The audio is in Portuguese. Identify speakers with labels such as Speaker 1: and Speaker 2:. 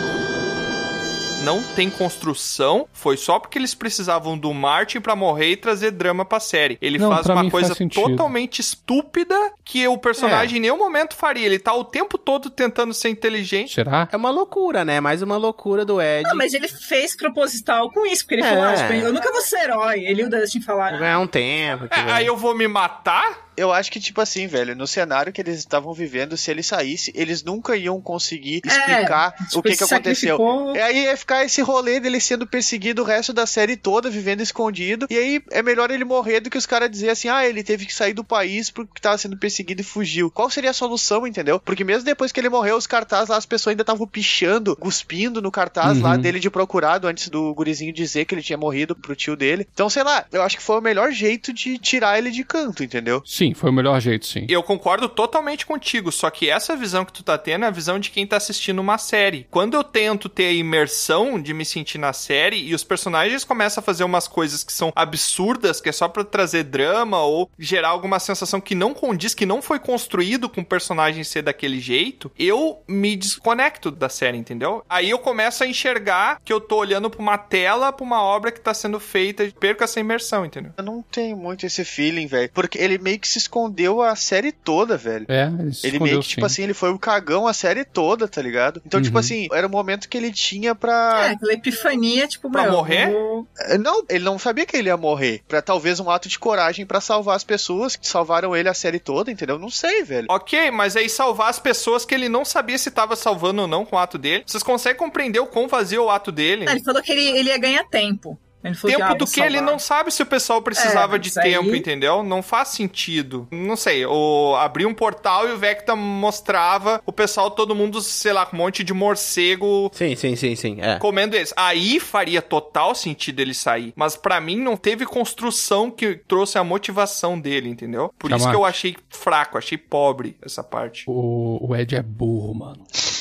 Speaker 1: Não tem construção, foi só porque eles precisavam do Martin pra morrer e trazer drama pra série. Ele
Speaker 2: Não,
Speaker 1: faz
Speaker 2: pra
Speaker 1: uma
Speaker 2: mim faz
Speaker 1: coisa
Speaker 2: sentido.
Speaker 1: totalmente estúpida que o personagem em nenhum momento faria. Ele tá o tempo todo tentando ser inteligente.
Speaker 2: Será?
Speaker 3: É uma loucura, né? Mais uma loucura do Ed.
Speaker 4: Não, mas ele fez proposital com isso, porque ele
Speaker 3: É.
Speaker 4: falou, ah, tipo, eu nunca vou ser herói. Ele e o Dustin falaram.
Speaker 3: Ganhar um tempo. que
Speaker 1: É,
Speaker 5: né?
Speaker 3: vai-
Speaker 1: aí eu vou me matar?
Speaker 6: Eu acho que, tipo assim, velho, no cenário que eles estavam vivendo, se ele saísse, eles nunca iam conseguir explicar
Speaker 4: tipo,
Speaker 6: o que,
Speaker 4: ele
Speaker 6: que aconteceu.
Speaker 4: sacrificou.
Speaker 1: É,
Speaker 6: E aí ia ficar esse rolê dele sendo perseguido o resto da série toda, vivendo escondido. E aí é melhor ele morrer do que os caras dizer assim: ah, ele teve que sair do país porque tava sendo perseguido e fugiu. Qual seria a solução, entendeu? Porque mesmo depois que ele morreu, os cartazes lá, as pessoas ainda estavam pichando, cuspindo no cartaz lá
Speaker 2: Uhum.
Speaker 6: dele de procurado antes do gurizinho dizer que ele tinha morrido pro tio dele. Então, sei lá, eu acho que foi o melhor jeito de tirar ele de canto, entendeu?
Speaker 2: Sim, foi o melhor jeito, sim.
Speaker 1: Eu concordo totalmente contigo, só que essa visão que tu tá tendo é a visão de quem tá assistindo uma série. Quando eu tento ter a imersão de me sentir na série e os personagens começam a fazer umas coisas que são absurdas, que é só pra trazer drama ou gerar alguma sensação que não condiz, que não foi construído com o personagem ser daquele jeito, eu me desconecto da série, entendeu? Aí eu começo a enxergar que eu tô olhando pra uma tela, pra uma obra que tá sendo feita, e perco essa imersão, entendeu?
Speaker 6: Eu não tenho muito esse feeling, velho. Porque ele meio que se escondeu a série toda, velho.
Speaker 2: É, ele se
Speaker 6: Ele
Speaker 2: escondeu,
Speaker 6: meio que, tipo
Speaker 2: sim.
Speaker 6: assim, ele foi o cagão a série toda, tá ligado? Então, tipo
Speaker 2: Uhum.
Speaker 6: assim, era o momento que ele tinha pra.
Speaker 4: É, aquela epifania, tipo,
Speaker 1: Pra
Speaker 4: meu,
Speaker 1: morrer?
Speaker 4: eu-
Speaker 6: Eh, Não, ele não sabia que ele ia morrer. Pra talvez um ato de coragem pra salvar as pessoas que salvaram ele a série toda, entendeu? Não sei, velho.
Speaker 1: Ok, mas aí salvar as pessoas que ele não sabia se tava salvando ou não com o ato dele. Vocês conseguem compreender o quão vazio é o ato dele?
Speaker 4: Ah, ele falou que ele, ele ia ganhar tempo. Ele falou
Speaker 1: Tempo
Speaker 4: que, ah,
Speaker 1: do
Speaker 4: vou
Speaker 1: que ele
Speaker 4: salvar.
Speaker 1: não sabe se o pessoal precisava
Speaker 4: É,
Speaker 1: de
Speaker 4: mas aí-
Speaker 1: tempo, entendeu? Não faz sentido. Não sei, ou abri um portal e o Vecta mostrava o pessoal, todo mundo, sei lá, com um monte de morcego
Speaker 3: Sim, sim, sim, sim. É.
Speaker 1: comendo eles. Aí faria total sentido ele sair. Mas pra mim não teve construção que trouxe a motivação dele, entendeu? Por isso
Speaker 2: Chamate.
Speaker 1: que eu achei fraco, achei pobre essa parte.
Speaker 2: O, o Ed é burro, mano.